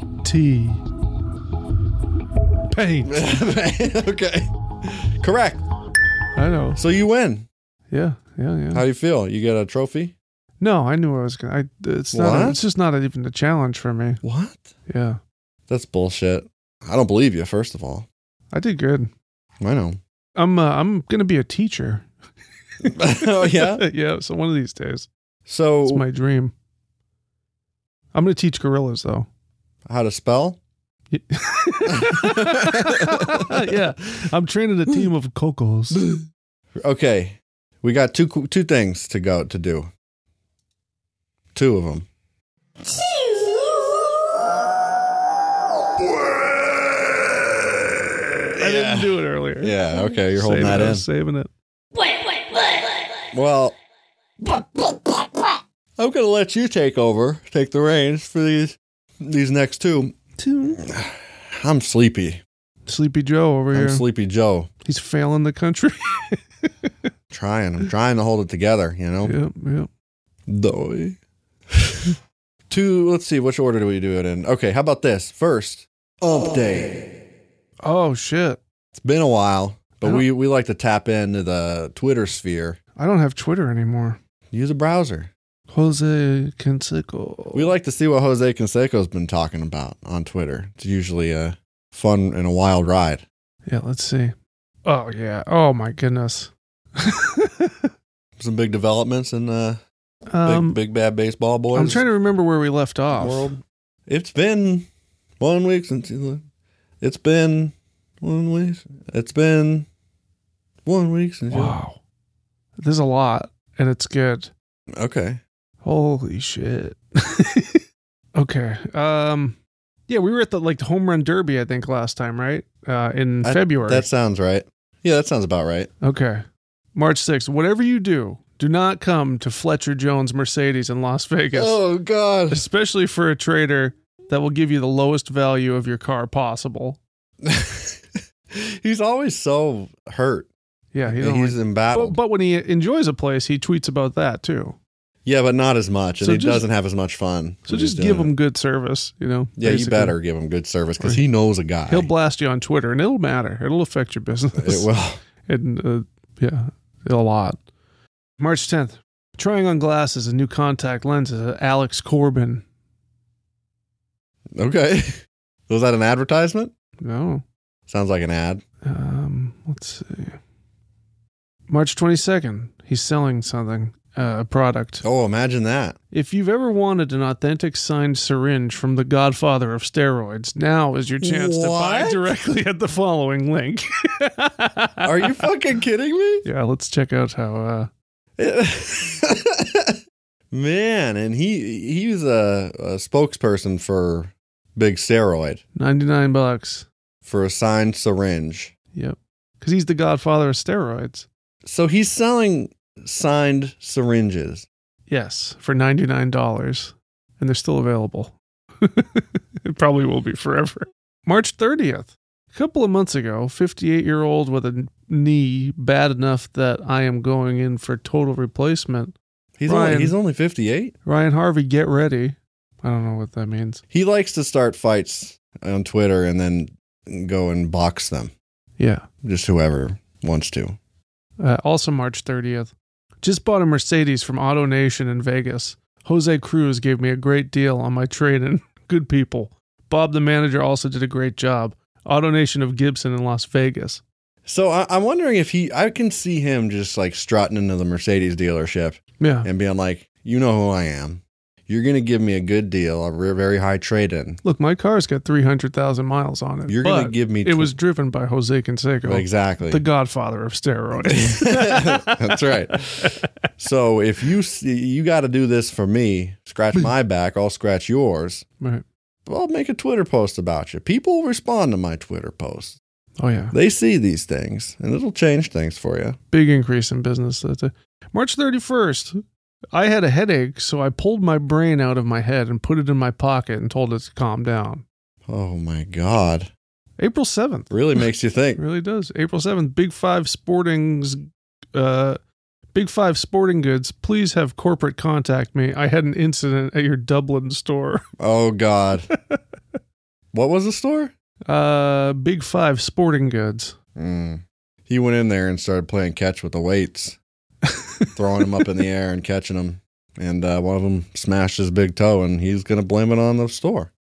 T. Paint. okay. Correct. I know. So you win. Yeah, yeah, yeah. How do you feel? You get a trophy? no, I knew I was gonna. I, it's not. a- What? it's just not even a challenge for me. What? Yeah, That's bullshit. I don't believe you, first of all. I did good. I know. I'm. Uh, I'm gonna be a teacher. oh, yeah. Oh. yeah. So one of these days, So, it's my dream. I'm gonna teach gorillas though. how to spell? yeah, I'm training a team of cocos. Okay. We got two two things to go to do. Two of them. I didn't do it earlier. Yeah, okay. You're holding saving that it, in. Saving it. Well, I'm going to let you take over, take the reins for these these next two. Two. I'm sleepy. Sleepy Joe over I'm here. sleepy Joe. He's failing the country. Trying. I'm trying to hold it together, you know? yep, yep. Doy. Two, let's see, which order do we do it in? Okay, how about this? First, update. Oh shit! It's been a while, I but don't- we, we like to tap into the Twitter sphere. I don't have Twitter anymore. Use a browser. Jose Canseco. We like to see what Jose Canseco's been talking about on Twitter. It's usually a fun and a wild ride. Yeah, let's see. Oh yeah. Oh my goodness. Some big developments in uh, Um, big, big Bad Baseball Boys. I'm trying to remember where we left off. world. It's been one week since you left. It's been one week. It's been one week since. Wow. There's a lot, and it's good. You, okay. Holy shit. okay. Um. Yeah, we were at the like the home run derby, I think, last time, right? Uh, in I- February. That sounds right. Yeah, that sounds about right. Okay. March 6th. Whatever you do, do not come to Fletcher Jones Mercedes in Las Vegas, Oh God. especially for a trader that will give you the lowest value of your car possible. He's always so hurt. Yeah, he don't He's like- but, embattled. but when he enjoys a place, he tweets about that too. yeah, but not as much, and So he just- doesn't have as much fun. So when just he's give doing him it. good service, you know. Yeah, you basically. better give him good service because he knows a guy. He'll blast you on Twitter, and it'll matter. It'll affect your business. it will. and uh, yeah, a lot. March 10th. Trying on glasses and new contact lenses. at Alex Corbin. Okay. Was that an advertisement? No, Sounds like an ad. Um, let's see. March 22nd, he's selling something, uh, a product. Oh, imagine that. If you've ever wanted an authentic signed syringe from the godfather of steroids, now is your chance to buy What? directly at the following link. Are you fucking kidding me? yeah, let's check out how. Uh, Man, and he he was a, a spokesperson for Big Steroid 99 bucks. for a signed syringe. Yep. Because he's the godfather of steroids. So he's selling signed syringes. Yes, for $99. And they're still available. it probably will be forever. March 30th. A couple of months ago, 58 year old with a knee bad enough that I am going in for total replacement. He's Ryan. only he's only fifty eight. Ryan Harvey, get ready. I don't know what that means. He likes to start fights on Twitter and then go and box them. Yeah. Just whoever wants to. Uh, also, March 30th. Just bought a Mercedes from Auto Nation in Vegas. Jose Cruz gave me a great deal on my trade in. Good people. Bob, the manager, also did a great job. Auto Nation of Gibson in Las Vegas. So I, I'm wondering if he I can see him just like strutting into the Mercedes dealership Yeah. and being like, you know who I am. You're going to give me a good deal, a re- very high trade in. Look, my car's got 300,000 miles on it. You're gonna but give me It tw- was driven by Jose Canseco, Exactly. the godfather of steroids. That's right. So if you s- you got to do this for me, scratch my back, I'll scratch yours. right. But I'll make a Twitter post about you. People respond to my Twitter posts. Oh, yeah. They see these things, and it'll change things for you. Big increase in business. That's it. March 31st, I had a headache, so I pulled my brain out of my head and put it in my pocket and told it to calm down. Oh my God! April 7th. Really makes you It think. really does. April 7th, Big Five Sporting's. Uh, Big Five Sporting Goods, please have corporate contact me. I had an incident at your Dublin store. Oh God! What was the store? Uh, Big Five Sporting Goods. Mm. He went in there and started playing catch with the weights, throwing them up in the air and catching them. And uh, one of them smashed his big toe, and he's going to blame it on the store.